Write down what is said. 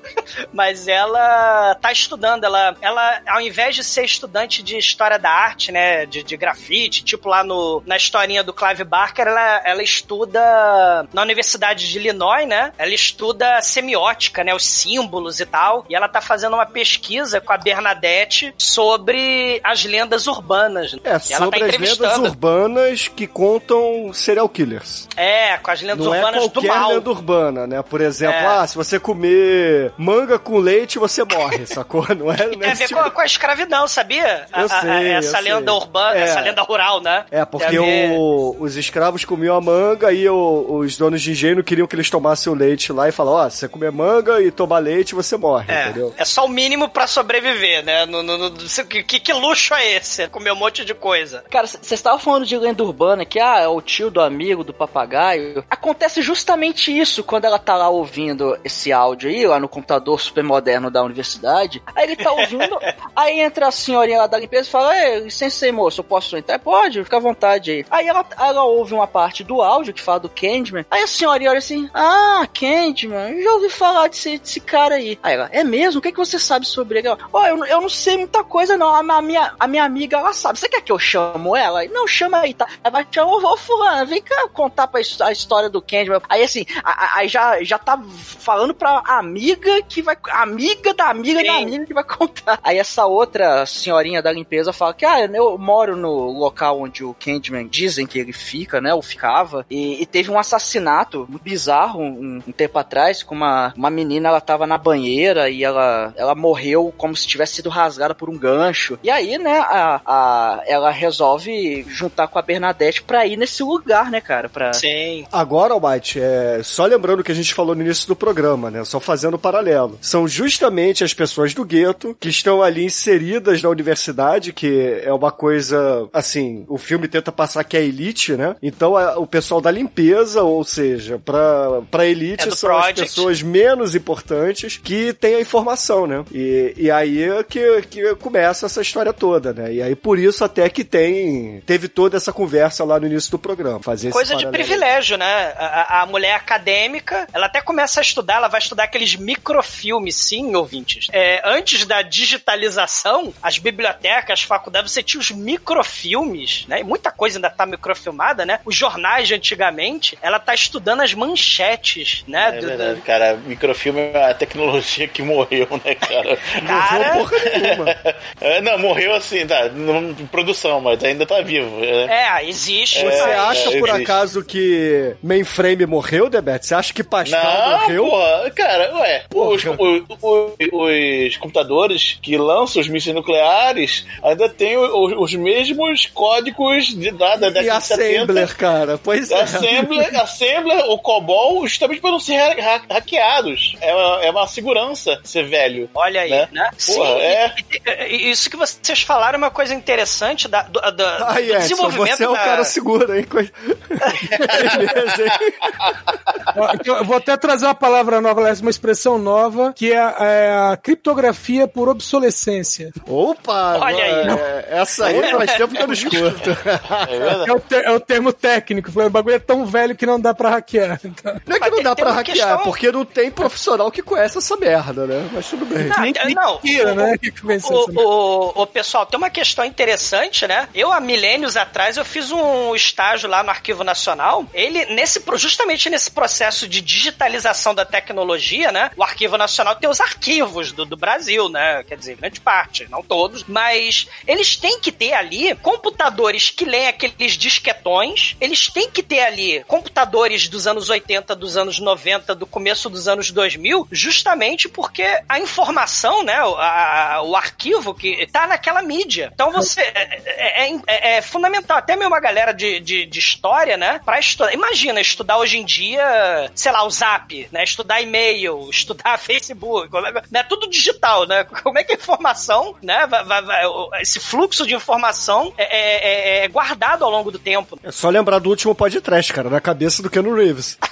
mas ela tá estudando. Ela, ela, ao invés de ser estudante de história da arte, né? De, de grafite, tipo lá no, na historinha do Clive Barker, ela, ela estuda na Universidade de Illinois, né? Ela estuda semiótica, né? Os símbolos e tal. E ela tá fazendo uma pesquisa com a Bernadette sobre as lendas urbanas. É, E ela sobre tá as lendas urbanas que contam serial killers. É, com as lendas Não é urbanas do qualquer mal. lenda urbana, né? Por exemplo, É. ah, se você comer manga com leite, você morre, sacou? Não é, não Tem é a ver esse com, a- tipo- com a escravidão, sabia? A- Eu a- a- sei, essa eu lenda sei. urbana, É. essa lenda rural, né? É, porque a o- os escravos comiam a manga e o- os donos de engenho queriam que eles tomassem o leite lá e falaram, ó, se você comer manga e tomar leite, você morre, É, entendeu? é só o mínimo pra sobreviver, né? No, no- no- que, que- luxo é esse? Comer um monte de coisa. Cara, vocês estavam falando de lenda urbana, que ah, é o tio do amigo do papagaio. Acontece justamente isso quando ela tá lá ouvindo esse áudio aí, lá no computador super moderno da universidade. Aí ele tá ouvindo, aí entra a senhorinha lá da limpeza e fala: Ei, licença aí, moço, eu posso entrar? Pode, fica à vontade aí. Aí ela, ela ouve uma parte do áudio que fala do Candyman. Aí a senhorinha olha assim: Ah, Candyman, já ouvi falar desse, desse cara aí. Aí ela: É mesmo? O que, que você sabe sobre ele? Ela, Ó, eu, eu não sei muita coisa, não. A, a minha, a minha amiga, ela sabe. Você quer que eu chamo ela? Não, chama aí, tá? Aí vai chamar, ô, fulano, vem cá contar pra a história do Candyman. Aí assim, aí já, já tá falando pra amiga que vai. Amiga da amiga da Sim. amiga que vai contar. Aí essa outra senhorinha da limpeza fala que, ah, eu moro no local onde o Candyman dizem que ele fica, né? Ou ficava. E, e teve um assassinato bizarro um, um tempo atrás, com uma, uma menina, ela tava na banheira e ela, ela morreu como se tivesse sido rasgada por um gancho. E aí, né, a, a, ela resolve juntar com a Bernadette pra ir nesse lugar, né, cara? Pra... Sim. Agora, Almighty, é, só lembrando o que a gente falou no início do programa, né? Só fazendo o paralelo. São justamente as pessoas do gueto que estão ali inseridas na universidade, que é uma coisa, assim, o filme tenta passar que é elite, né? Então, é o pessoal da limpeza, ou seja, pra, pra elite É são as Project. pessoas menos importantes que têm a informação, né? E, e aí é que, que começa essa história toda, né? E aí por isso até que tem teve toda essa conversa lá no início do programa. Fazer Coisa de privilégio, né? A, a- mulher acadêmica, ela até começa a estudar, ela vai estudar aqueles microfilme, sim, ouvintes. É, antes da digitalização, as bibliotecas, as faculdades, você tinha os microfilmes, né? E muita coisa ainda tá microfilmada, né? Os jornais de antigamente, ela tá estudando as manchetes, né? É do- verdade, do- cara. Microfilme é a tecnologia que morreu, né, cara? Cara- Morreu porra nenhuma. É, não, morreu assim, tá, não- em produção, mas ainda tá vivo. né? É, existe. Você mas- acha por existe. acaso que Mainframe morreu, Debete? Você acha que Pascal Não, morreu? porra, cara, ué, os, o- o- os computadores que lançam os mísseis nucleares ainda têm o- o- os mesmos códigos de, da, da E década de 70. Assembler, cara. Pois é. Assembler, Assembler, o COBOL, justamente para não ser ha- ha- hackeados. É uma, é uma segurança ser velho. Olha aí, né? né? Porra, Sim, é. e- e- Isso que vocês falaram é uma coisa interessante da, do, da- Edson, desenvolvimento você é um da... cara seguro, hein? Coisa- Beleza, hein? Então, Eu vou até trazer uma palavra nova, uma expressão nova, que é a, é a criptografia por obsolescência. Opa! Olha aí. é, Essa aí faz tempo que eu não escuto. É. É o, é o termo técnico. O bagulho é tão velho que não dá pra hackear. Então, Não é que não dá pra hackear, questão- porque não tem profissional que conhece essa merda, né? Mas tudo bem. Não, nem não, mentira, o- né? Que O, o, o pessoal, tem uma questão interessante, né? Eu, há milênios atrás, eu fiz um estágio lá no Arquivo Nacional. Ele, nesse, justamente nesse processo de digitalização da tecnologia, né? O Arquivo Nacional tem os arquivos do, do Brasil, né? Quer dizer, grande parte, não todos, mas eles têm que ter ali computadores que leem aqueles disquetões, eles têm que ter ali computadores dos anos 80, dos anos 90, do começo dos anos 2000, justamente porque a informação, né, a- o arquivo que tá naquela mídia. Então você é, é- é- é fundamental, até mesmo uma galera de, de, de história, né, para estudar. Imagina estudar hoje em dia, sei lá, o Zap, né, estudar e-mail, estudar Facebook, é- né, tudo digital, né? Como é que a informação, né, vai- vai- vai- esse fluxo de informação é, é- é- é guardado ao longo do tempo. É só lembrar do último podcast, cara, na cabeça do Keanu Reeves.